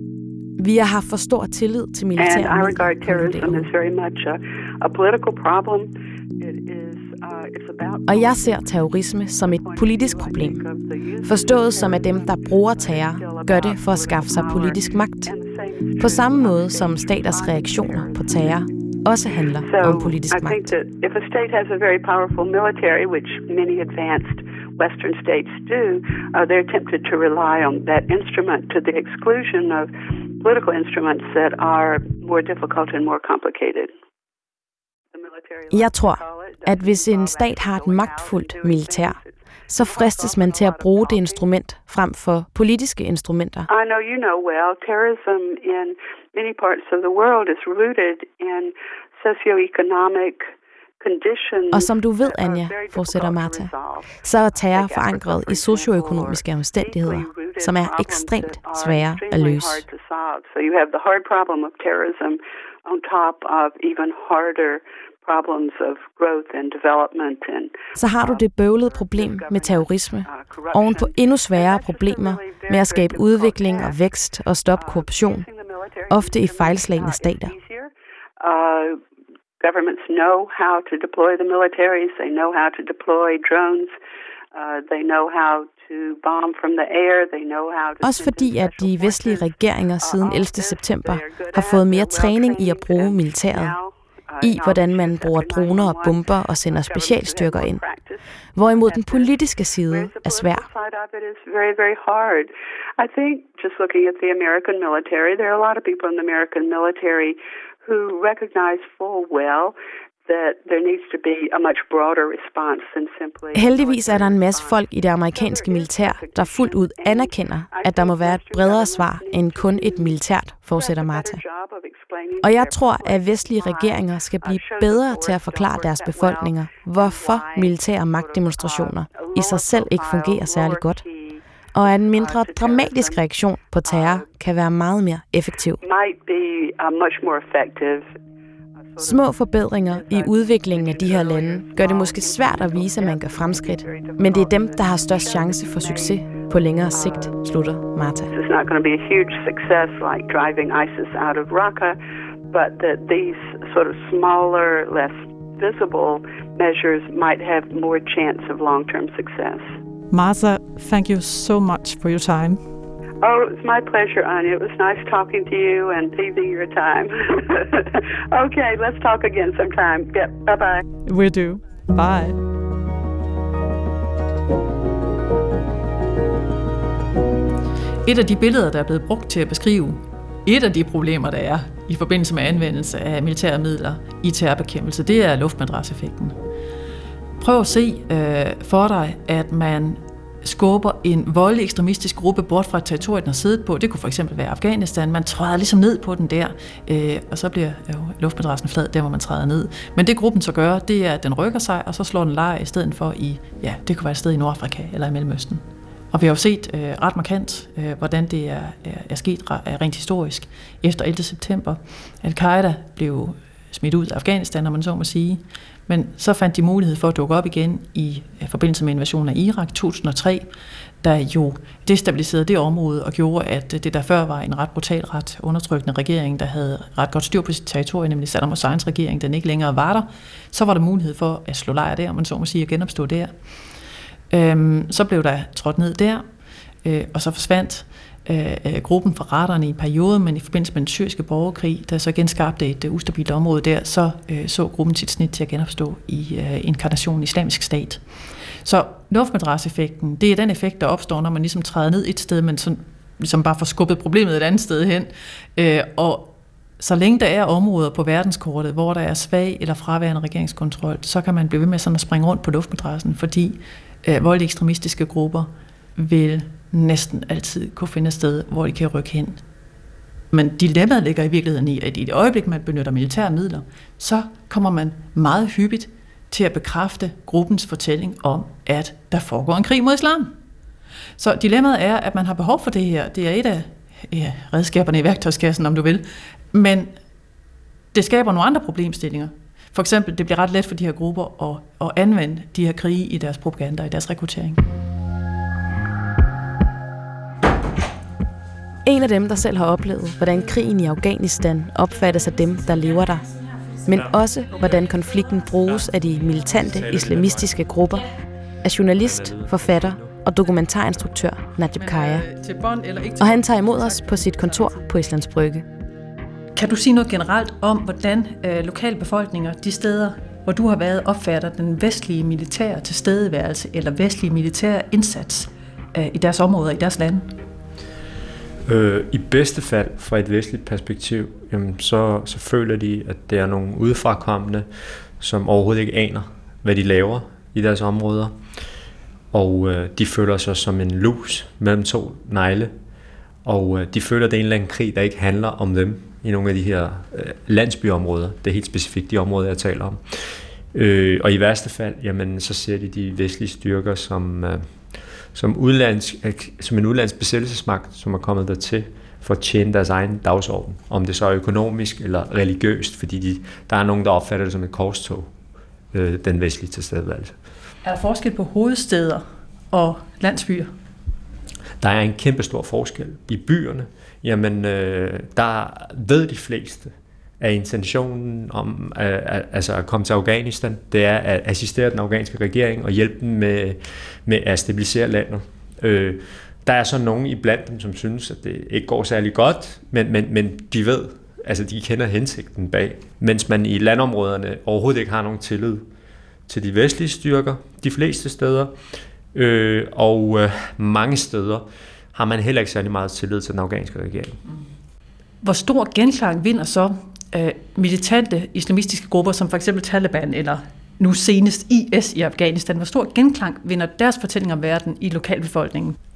Vi har haft for stor tillid til militæret. And I regard terrorism as very much a, a political problem. It is, uh, Og jeg ser terrorisme som et politisk problem. Forstået som at dem, der bruger terror, gør det for at skaffe sig politisk magt. På samme måde som staters reaktioner på terror også handler om politisk magt. if a state has a very powerful military, which many advanced Western states do, uh, they're tempted to rely on that instrument to the exclusion of political instruments that are more difficult and more complicated. Jeg tror, at hvis en stat har et magtfuldt militær, så fristes man til at bruge det instrument frem for politiske instrumenter. I know you know well, terrorism in many parts of the world is rooted in socioeconomic. Og som du ved, Anja, fortsætter Martha, så er terror forankret i socioøkonomiske omstændigheder, som er ekstremt svære at løse. So you have the hard problem of terrorism on top of even harder problems of growth and development and Så har du det bøvlede problem med terrorisme, oven på endnu sværere problemer med at skabe udvikling og vækst og stoppe korruption, ofte i fejlslagende stater. uh, governments know how to deploy the militaries. They know how to deploy drones. Uh, they know how to bomb from the air. They know how to. Også fordi, at de vestlige regeringer siden 11. september har fået mere træning i at bruge militæret, i hvordan man bruger droner og bomber og sender specialstyrker ind. Hvorimod den politiske side er svær. I think just looking at the American military, there are a lot of people in the American military who recognize full well Heldigvis er der en masse folk i det amerikanske militær, der fuldt ud anerkender, at der må være et bredere svar end kun et militært, fortsætter Martha. Og jeg tror, at vestlige regeringer skal blive bedre til at forklare deres befolkninger, hvorfor militære magtdemonstrationer i sig selv ikke fungerer særlig godt, og at en mindre dramatisk reaktion på terror kan være meget mere effektiv. Små forbedringer i udviklingen af de her lande gør det måske svært at vise, at man gør fremskridt, men det er dem, der har størst chance for succes på længere sigt, slutter Martha. It's not going to be a huge success like driving ISIS out of Raqqa, but that these sort of smaller, less visible measures might have more chance of long-term success. Martha, thank you so much for your time. Oh, it was my pleasure, Anya. It was nice talking to you and saving your time. okay, let's talk again sometime. Yeah, bye-bye. We do. Bye. Et af de billeder, der er blevet brugt til at beskrive et af de problemer, der er i forbindelse med anvendelse af militære midler i terrorbekæmpelse, det er luftmadraseffekten. Prøv at se øh, for dig, at man skubber en voldelig ekstremistisk gruppe bort fra et territorium, den har siddet på. Det kunne for eksempel være Afghanistan. Man træder ligesom ned på den der, øh, og så bliver øh, luftmadrassen flad, der hvor man træder ned. Men det gruppen så gør, det er, at den rykker sig, og så slår den lejr i stedet for i, ja, det kunne være et sted i Nordafrika eller i Mellemøsten. Og vi har jo set øh, ret markant, øh, hvordan det er, er, er sket rent historisk efter 11. september. Al-Qaida blev smidt ud af Afghanistan, når man så må sige. Men så fandt de mulighed for at dukke op igen i øh, forbindelse med invasionen af Irak 2003, der jo destabiliserede det område og gjorde, at øh, det der før var en ret brutal, ret undertrykkende regering, der havde ret godt styr på sit territorium, nemlig Saddam Husseins regering, den ikke længere var der, så var der mulighed for at slå lejr der, man så må sige, at genopstå der. Øhm, så blev der trådt ned der, øh, og så forsvandt Øh, øh, gruppen for retterne i en periode, men i forbindelse med den syriske borgerkrig, der så genskabte et øh, ustabilt område der, så øh, så gruppen sit snit til at genopstå i øh, inkarnationen islamisk stat. Så luftmadraseffekten, det er den effekt, der opstår, når man ligesom træder ned et sted, men sådan, ligesom bare får skubbet problemet et andet sted hen. Øh, og så længe der er områder på verdenskortet, hvor der er svag eller fraværende regeringskontrol, så kan man blive ved med sådan at springe rundt på luftmadrassen, fordi øh, voldelige ekstremistiske grupper vil næsten altid kunne finde et sted, hvor de kan rykke hen. Men dilemmaet ligger i virkeligheden i, at i det øjeblik, man benytter militære midler, så kommer man meget hyppigt til at bekræfte gruppens fortælling om, at der foregår en krig mod islam. Så dilemmaet er, at man har behov for det her. Det er et af ja, redskaberne i værktøjskassen, om du vil. Men det skaber nogle andre problemstillinger. For eksempel, det bliver ret let for de her grupper at, at anvende de her krige i deres propaganda, i deres rekruttering. En af dem, der selv har oplevet, hvordan krigen i Afghanistan opfattes af dem, der lever der, men også hvordan konflikten bruges af de militante islamistiske grupper, er journalist, forfatter og dokumentarinstruktør Najib Kaya. Og han tager imod os på sit kontor på Islands Brygge. Kan du sige noget generelt om, hvordan øh, lokalbefolkninger, de steder, hvor du har været, opfatter den vestlige militære tilstedeværelse eller vestlige militære indsats øh, i deres områder, i deres lande? Øh, I bedste fald fra et vestligt perspektiv, jamen, så, så føler de, at det er nogle udefrakommende, som overhovedet ikke aner, hvad de laver i deres områder. Og øh, de føler sig som en lus mellem to negle. Og øh, de føler, at det er en eller anden krig, der ikke handler om dem i nogle af de her øh, landsbyområder. Det er helt specifikt de områder, jeg taler om. Øh, og i værste fald, jamen, så ser de de vestlige styrker som, øh, som, udlands, som en udlandsk besættelsesmagt, som er kommet dertil for at tjene deres egen dagsorden. Om det så er økonomisk eller religiøst, fordi de, der er nogen, der opfatter det som et korstog, øh, den vestlige tilstedeværelse. Er der forskel på hovedsteder og landsbyer? Der er en kæmpe stor forskel. I byerne, jamen øh, der ved de fleste, at intentionen om øh, at, altså at komme til Afghanistan, det er at assistere den afghanske regering og hjælpe dem med, med at stabilisere landet. Øh, der er så nogen i blandt dem, som synes, at det ikke går særlig godt, men, men, men de ved, altså de kender hensigten bag, mens man i landområderne overhovedet ikke har nogen tillid til de vestlige styrker, de fleste steder, øh, og øh, mange steder har man heller ikke særlig meget tillid til den afghanske regering. Hvor stor genklang vinder så øh, militante islamistiske grupper, som for eksempel Taliban eller nu senest IS i Afghanistan, hvor stor genklang vinder deres fortælling om verden i lokalbefolkningen?